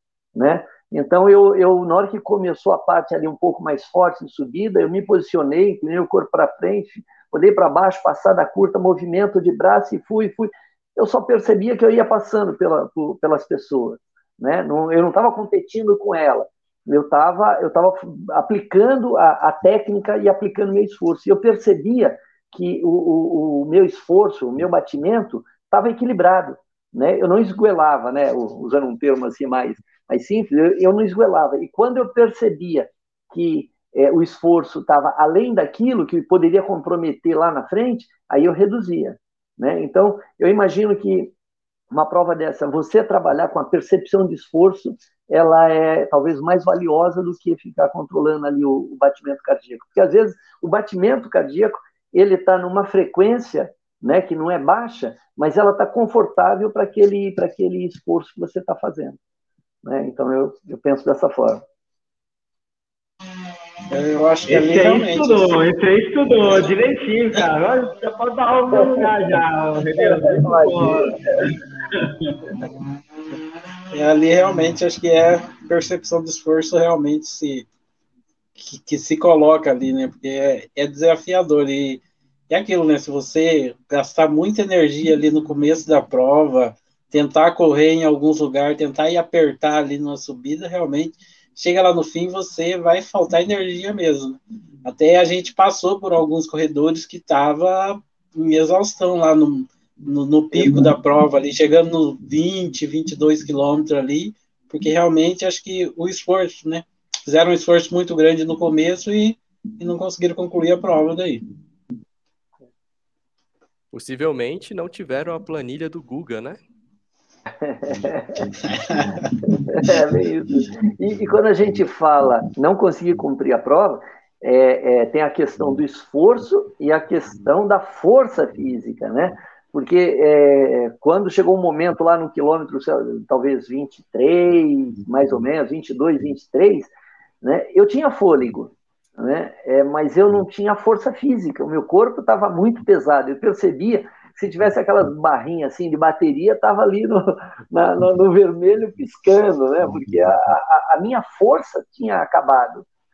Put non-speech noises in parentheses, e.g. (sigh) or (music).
Né? Então, eu, eu, na hora que começou a parte ali um pouco mais forte de subida, eu me posicionei, inclinei o corpo para frente, olhei para baixo, passada curta, movimento de braço e fui, fui. Eu só percebia que eu ia passando pela, por, pelas pessoas. Né? Não, eu não estava competindo com ela, eu estava eu tava aplicando a, a, técnica e aplicando meu esforço. E eu percebia que o, o, o meu esforço, o meu batimento, estava equilibrado. Né? Eu não esguelava, né? usando um termo assim mais mais simples, eu, eu não esguelava. E quando eu percebia que é, o esforço estava além daquilo que poderia comprometer lá na frente, aí eu reduzia. Né? Então, eu imagino que uma prova dessa, você trabalhar com a percepção de esforço, ela é talvez mais valiosa do que ficar controlando ali o, o batimento cardíaco. Porque às vezes o batimento cardíaco ele está numa frequência né, que não é baixa, mas ela está confortável para aquele, aquele esforço que você está fazendo. Né? Então eu, eu penso dessa forma. Eu acho que esse aí realmente... estudou, assim. esse aí estudou direitinho, cara. Olha, já pode dar aula no lugar já, (laughs) E ali realmente acho que é percepção de esforço realmente se que, que, se coloca ali, né? Porque é, é desafiador e é aquilo, né? Se você gastar muita energia ali no começo da prova, tentar correr em alguns lugares, tentar ir apertar ali numa subida, realmente chega lá no fim você vai faltar energia mesmo. Até a gente passou por alguns corredores que tava em exaustão lá no, no, no pico da prova ali, chegando no 20, 22 quilômetros ali, porque realmente acho que o esforço, né? Fizeram um esforço muito grande no começo e, e não conseguiram concluir a prova daí. Possivelmente não tiveram a planilha do Guga, né? (laughs) é isso. E, e, quando a gente fala não conseguir cumprir a prova, é, é, tem a questão do esforço e a questão da força física, né? Porque é, quando chegou um momento lá no quilômetro, talvez 23, mais ou menos, 22, 23, né? Eu tinha fôlego, né? É, mas eu não tinha força física. O meu corpo estava muito pesado. Eu percebia se tivesse aquelas barrinhas assim de bateria, estava ali no, na, no, no, vermelho piscando, né? Porque a, a, a, minha força tinha acabado,